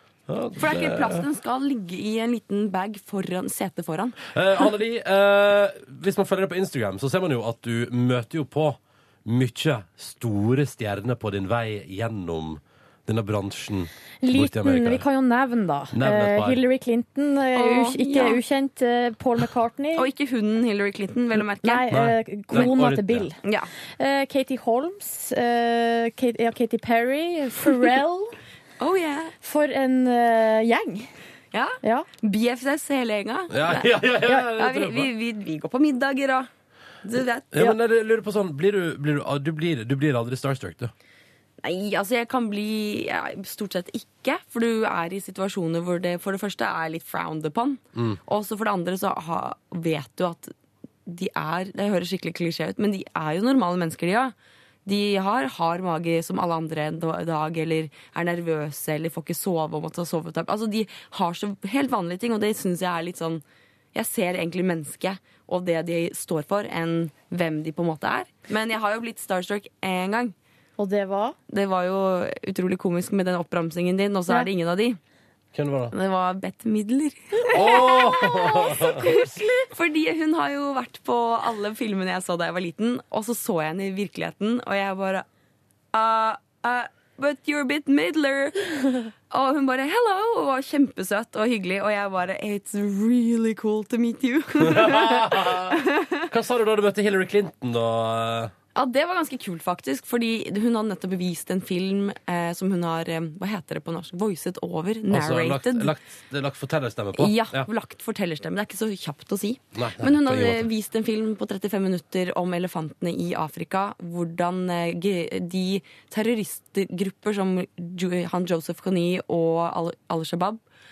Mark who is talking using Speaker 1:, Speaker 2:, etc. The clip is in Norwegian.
Speaker 1: Ja,
Speaker 2: For det er ikke plass. Den skal ligge i en liten bag foran setet foran.
Speaker 1: Eh, Anneli, eh, hvis man følger deg på Instagram, så ser man jo at du møter jo på mye store stjerner på din vei gjennom denne bransjen. bort i
Speaker 3: Liten,
Speaker 1: Amerika.
Speaker 3: vi kan jo nevne, da.
Speaker 1: Nevn et
Speaker 3: Eh,
Speaker 1: par.
Speaker 3: Hillary Clinton, eh,
Speaker 2: Å,
Speaker 3: u- ikke
Speaker 2: ja.
Speaker 3: ukjent. eh, Paul McCartney.
Speaker 2: Og ikke hunden Hillary Clinton, vel å merke.
Speaker 3: Nei, eh, kona
Speaker 1: Nei,
Speaker 3: til Bill.
Speaker 2: Ja.
Speaker 3: Eh, Katie Holmes. eh, Kate, ja, Katy Perry. Pharrell.
Speaker 2: Oh yeah.
Speaker 3: For en eh, gjeng.
Speaker 2: Ja.
Speaker 3: Ja.
Speaker 2: BFS hele gjenga.
Speaker 1: Ja, ja, ja, ja, ja,
Speaker 2: Ja,
Speaker 1: det
Speaker 2: vi,
Speaker 1: tror jeg på.
Speaker 2: vi, vi, vi går på middager og du vet.
Speaker 1: ja, men jeg lurer på sånn Blir du, blir du, du, blir, du blir aldri starstruck, du.
Speaker 2: Nei, altså jeg kan bli ja, Stort sett ikke. For du er i situasjoner hvor det for det første er litt frowned upon. Og så for det andre så ha, vet du at de er Det høres skikkelig klisjé ut, men de er jo normale mennesker, de òg. de har hard mage som alle andre en da- dag, eller er nervøse, eller får ikke sove og måtte ha sovetap. Altså, de har så helt vanlige ting, og det syns jeg er litt sånn Jeg ser egentlig mennesket og det de står for, enn hvem de på en måte er. Men jeg har jo blitt starstruck én gang.
Speaker 3: Og det var?
Speaker 2: Det var jo utrolig komisk med den oppramsingen din, og så er det ingen av de.
Speaker 1: Hvem var det?
Speaker 2: Det var Bette Midler. Fordi hun har jo vært på alle filmene jeg så da jeg var liten, og så så jeg henne i virkeligheten, og jeg bare «Ah, ah, But you're a bit middler. Og hun bare hello, og var kjempesøt og hyggelig, og jeg bare It's really cool to meet you.
Speaker 1: Hva sa du da du møtte Hillary Clinton, da?
Speaker 2: Ja, Det var ganske kult, faktisk. Fordi hun har nettopp vist en film eh, som hun har eh, Hva heter det på norsk? Voicet over.
Speaker 1: Altså, lagt,
Speaker 2: Narrated.
Speaker 1: lagt, lagt fortellerstemme på?
Speaker 2: Ja, lagt fortellerstemme. Det er ikke så kjapt å si.
Speaker 1: Nei, nei,
Speaker 2: Men hun
Speaker 1: på ingen
Speaker 2: hadde
Speaker 1: måte.
Speaker 2: vist en film på 35 minutter om elefantene i Afrika. Hvordan eh, ge- de terroristgrupper som Ju- han Joseph Kony og Al- Al Shabaab